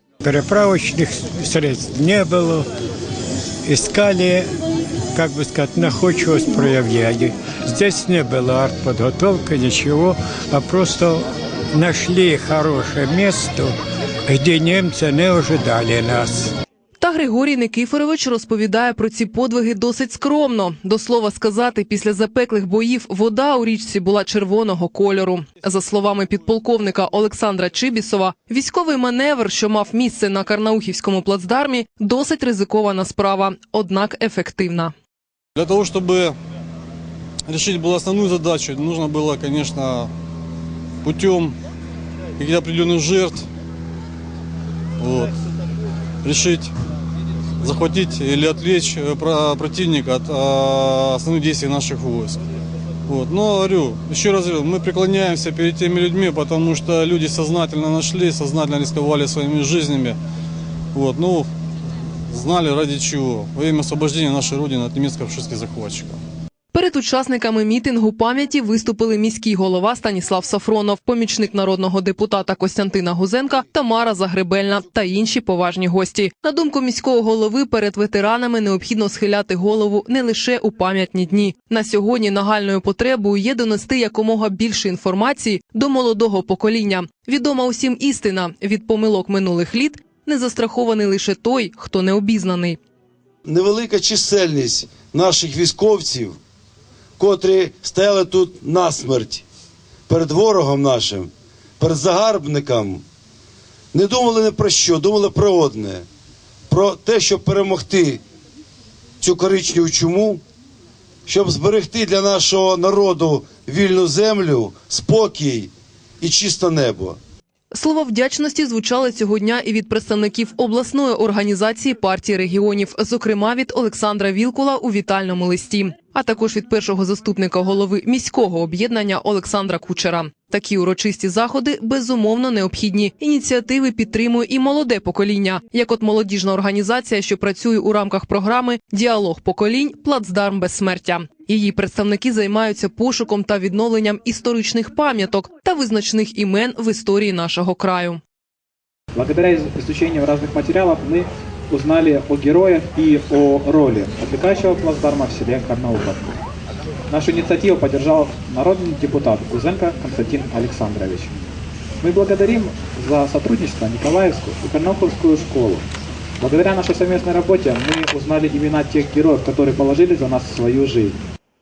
Переправочних средств не було. Искали, как бы сказать, находчивость проявляли. Здесь не было артподготовки, нічого, а просто знайшли хороше місто де німці не ожидали нас. Та Григорій Никифорович розповідає про ці подвиги досить скромно. До слова сказати, після запеклих боїв вода у річці була червоного кольору. За словами підполковника Олександра Чибісова, військовий маневр, що мав місце на Карнаухівському плацдармі, досить ризикована справа, однак ефективна. Для того щоб решить была основну задачу, нужно было, конечно, путем каких-то жертв вот, решить, захватить или отвлечь э, противника от основных действий наших войск. Вот. Но говорю, еще раз говорю, мы преклоняемся перед теми людьми, потому что люди сознательно нашли, сознательно рисковали своими жизнями. Вот. Ну, знали ради чего. Во имя освобождения нашей Родины от немецко-фашистских захватчиков. Перед учасниками мітингу пам'яті виступили міський голова Станіслав Сафронов, помічник народного депутата Костянтина Гузенка, Тамара Загребельна та інші поважні гості. На думку міського голови, перед ветеранами необхідно схиляти голову не лише у пам'ятні дні. На сьогодні нагальною потребою є донести якомога більше інформації до молодого покоління. Відома усім істина від помилок минулих літ не застрахований лише той, хто не обізнаний. невелика чисельність наших військовців, котрі стояли тут насмерть перед ворогом нашим, перед загарбником, не думали не про що, думали про одне, про те, щоб перемогти цю коричневу чуму, щоб зберегти для нашого народу вільну землю, спокій і чисте небо. Слова вдячності звучали цього дня і від представників обласної організації партії регіонів, зокрема від Олександра Вілкула у вітальному листі, а також від першого заступника голови міського об'єднання Олександра Кучера. Такі урочисті заходи безумовно необхідні. Ініціативи підтримує і молоде покоління, як от молодіжна організація, що працює у рамках програми Діалог поколінь Плацдарм безсмертя. Її представники займаються пошуком та відновленням історичних пам'яток та визначних імен в історії нашого краю. Благодаря из- изучению разных материалов мы узнали о героях и о роли отвлекающего плацдарма в селе Карнауховка. Нашу инициативу поддержал народный депутат Гузенко Константин Александрович. Мы благодарим за сотрудничество Николаевскую и Карнауховскую школу. Благодаря нашей совместной работе мы узнали имена тех героев, которые положили за нас свою жизнь.